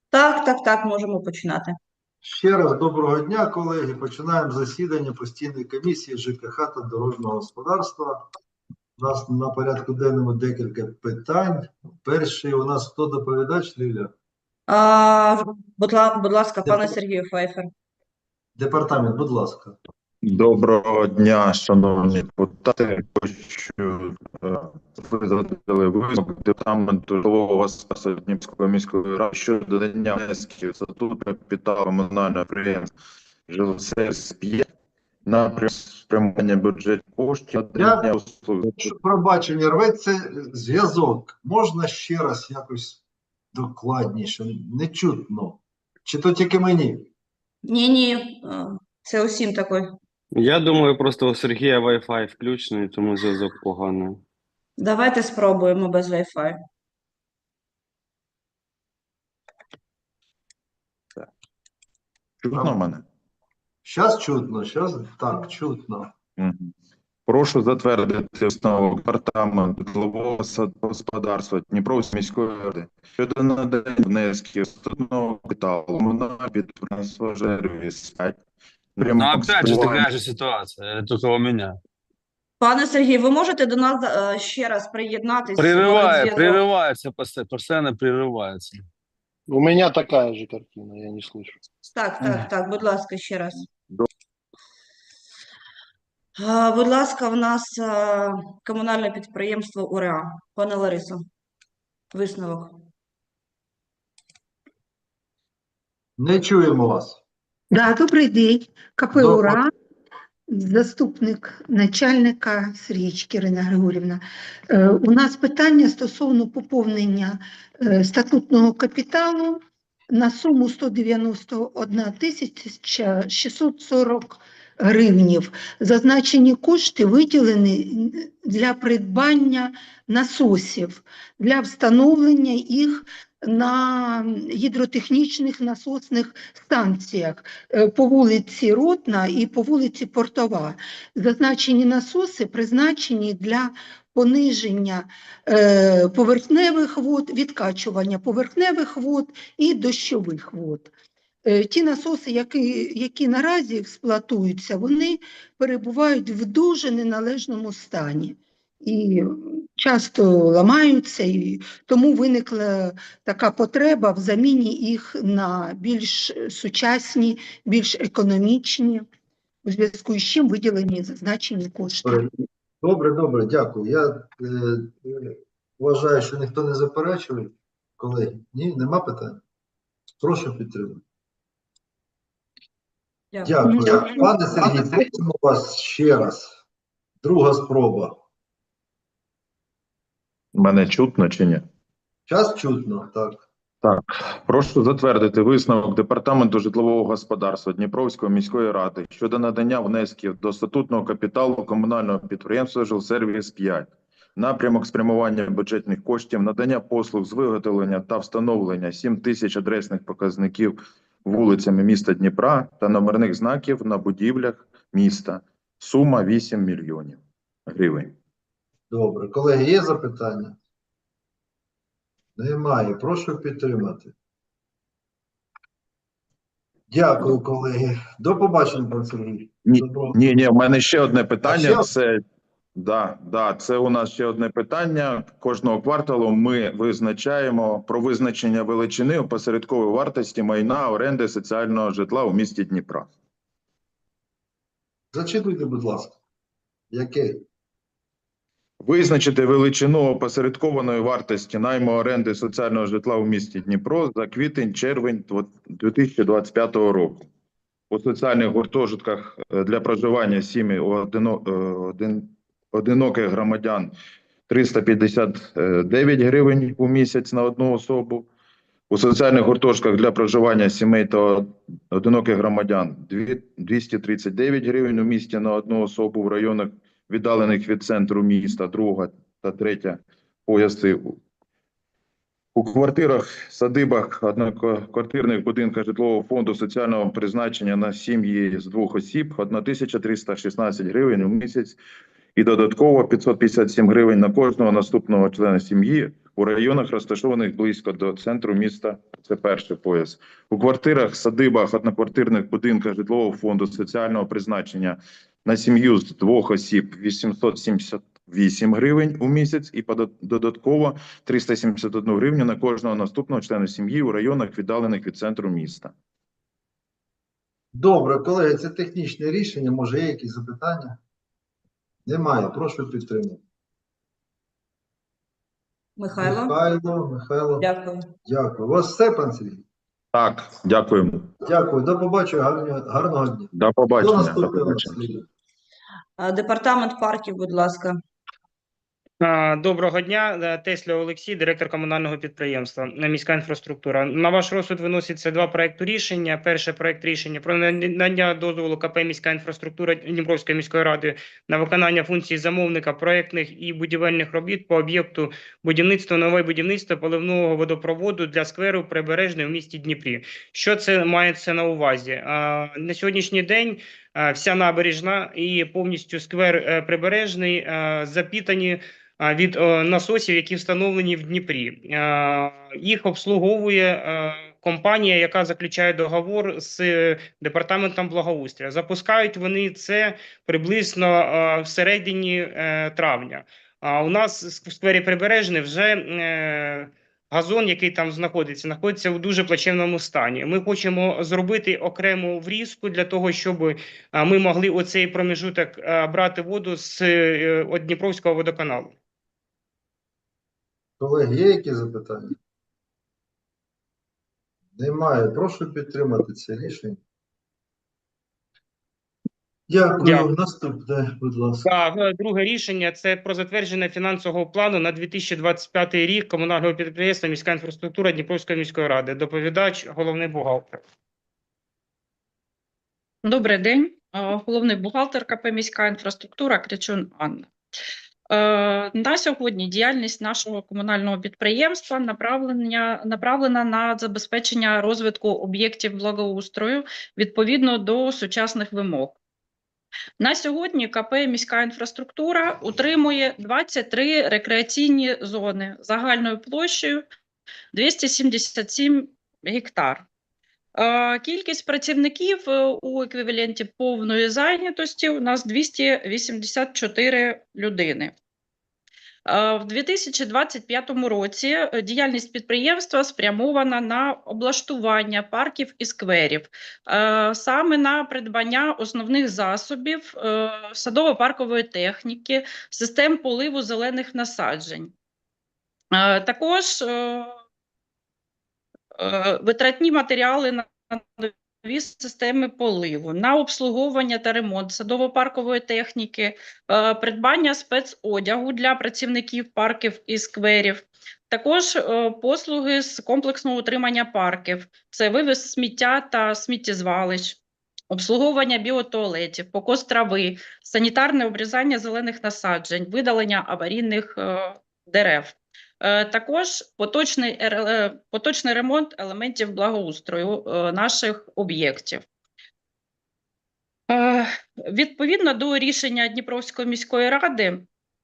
Так, так, так, можемо починати. Ще раз доброго дня, колеги. Починаємо засідання постійної комісії ЖКХ та дорожнього господарства. У нас на порядку денному декілька питань. Перший у нас хто доповідач, Ліля? А, будь, ла- будь ласка, пане Дякую. Сергію Файфер. Департамент, будь ласка. Доброго дня, шановні депутати. Хочу е, ви задали висновок департаменту житлового господарства Дніпровської міської ради щодо додання внесків статуту капіталу комунального підприємства «Жилсервіс 5» на спрямування бюджетних коштів Я- услуг. Пробачення, рветься зв'язок. Можна ще раз якось докладніше? Не чутно. Чи то тільки мені? Ні, ні, це усім такий. Я думаю, просто у Сергія Wi-Fi включений, тому зв'язок поганий. Давайте спробуємо без Wi-Fi. Чутно мене? Щас чутно, зараз так, чутно. Прошу затвердити основу департамент житлового господарства Дніпровської міської ради щодо надання внесків статного капіталу на підприємство «Жервіс-5» Прям ну, опять же такая же ситуация, э, только у мене. Пане Сергій, ви можете до нас е, ще раз приєднатися? Прерывает, прерывается, приривається, постоянно приривається. У мене така же картина, я не слышу. Так, так, так, будь ласка, ще раз. Будь ласка, в нас е, комунальне підприємство УРА. Пане Ларисо, висновок. Не чуємо вас. Да, добрий день. КП. «Ура», заступник начальника Срічки Ірина Григорівна. Е, У нас питання стосовно поповнення е, статутного капіталу на суму 191 тисяча 640 гривнів. Зазначені кошти виділені для придбання насосів, для встановлення їх на гідротехнічних насосних станціях е, по вулиці Ротна і по вулиці Портова. Зазначені насоси призначені для пониження е, поверхневих вод, відкачування поверхневих вод і дощових вод. Е, Ті насоси, які, які наразі експлуатуються, вони перебувають в дуже неналежному стані і часто ламаються, і тому виникла така потреба в заміні їх на більш сучасні, більш економічні, у зв'язку з чим виділені зазначені кошти. Добре, добре, дякую. Я е, е, вважаю, що ніхто не заперечує. Колеги, ні, нема питань? Прошу підтримати. Дякую. Дякую. Пане Сергій, просимо вас ще раз. Друга спроба. Мене чутно чи ні? Час чутно, так. Так, прошу затвердити висновок департаменту житлового господарства Дніпровської міської ради щодо надання внесків до статутного капіталу комунального підприємства «Жилсервіс 5». Напрямок спрямування бюджетних коштів, надання послуг з виготовлення та встановлення 7 тисяч адресних показників вулицями міста Дніпра та номерних знаків на будівлях міста. Сума 8 мільйонів гривень. Добре. Колеги, є запитання? Немає. Прошу підтримати. Дякую, колеги. До побачення, пан Сергій. Ні, Ні, ні, в мене ще одне питання. ще? Це да, да, це у нас ще одне питання. Кожного кварталу ми визначаємо про визначення величини опосередкової вартості майна оренди соціального житла у місті Дніпра. Зачитуйте, будь ласка. Яке? Визначити величину опосередкованої вартості найму оренди соціального житла у місті Дніпро за квітень-червень 2025 року. У соціальних гуртожитках е, для проживання сім'ї е, одиноких громадян 359 гривень у місяць на одну особу. У соціальних гуртожитках для проживання сімей та одиноких громадян 239 гривень у місті на одну особу в районах віддалених від центру міста, друга та третя пояси. У квартирах, садибах, одноквартирних будинках житлового фонду соціального призначення на сім'ї з двох осіб 1316 гривень у місяць і додатково 557 гривень на кожного наступного члена сім'ї у районах, розташованих близько до центру міста. Це перший пояс. У квартирах, садибах, одноквартирних будинках житлового фонду соціального призначення на сім'ю з двох осіб 878 гривень у місяць і додатково 371 гривню на кожного наступного члена сім'ї у районах, віддалених від центру міста. Добре, колеги, це технічне рішення. Може, є якісь запитання? Немає. Прошу підтримати. Михайло? Михайло, Михайло. Дякую. Дякую. У вас все, пан Сергій? Так, дякуємо. Дякую. До побачення. Гарного, гарного дня. До побачення. До побачення. Департамент парків, будь ласка. Доброго дня, Е, Тесля Олексій, директор комунального підприємства е, міська інфраструктура. На ваш розсуд виноситься два проекти рішення. Перший проект рішення про надання дозволу КП міська інфраструктура Дніпровської міської ради на виконання функцій замовника проектних і будівельних робіт по об'єкту будівництва нове будівництво поливного водопроводу для скверу прибережний у місті Дніпрі. Що це мається на увазі? На сьогоднішній день вся набережна і повністю сквер е, прибережний запітані від е, насосів, які встановлені в Дніпрі. Е, Їх обслуговує е, компанія, яка заключає договор з е, департаментом благоустрою. Запускають вони це приблизно е, в середині е, травня. А у нас в сквері Прибережний вже е, газон, який там знаходиться, знаходиться у дуже плачевному стані. Ми хочемо зробити окрему врізку для того, щоб е, ми могли оцей проміжуток е, брати воду з е, Дніпровського водоканалу. Колеги, є які запитання? Немає. Прошу підтримати це рішення. Дякую. Дякую. Наступне, будь ласка. Так, е, друге рішення це про затвердження фінансового плану на 2025 рік комунального підприємства міська інфраструктура Дніпровської міської ради. Доповідач, головний бухгалтер. Добрий день. Е, Головний бухгалтер КП «Міська інфраструктура» Кричун Анна. Е, На сьогодні діяльність нашого комунального підприємства направлення, направлена на забезпечення розвитку об'єктів благоустрою відповідно до сучасних вимог. На сьогодні КП «Міська інфраструктура» утримує 23 рекреаційні зони загальною площею 277 гектар. Кількість працівників е, у еквіваленті повної зайнятості у нас 284 людини. Е, В 2025 році е, діяльність підприємства спрямована на облаштування парків і скверів, е, саме на придбання основних засобів е, садово-паркової техніки, систем поливу зелених насаджень. Е, Також витратні матеріали на системи поливу, на обслуговування та ремонт садово-паркової техніки, е, придбання спецодягу для працівників парків і скверів, також е, послуги з комплексного утримання парків, це вивіз сміття та сміттєзвалищ. Обслуговування біотуалетів, покос трави, санітарне обрізання зелених насаджень, видалення аварійних е, дерев. Е, Також поточний, е, поточний ремонт елементів благоустрою е, наших об'єктів. Відповідно до рішення Дніпровської міської ради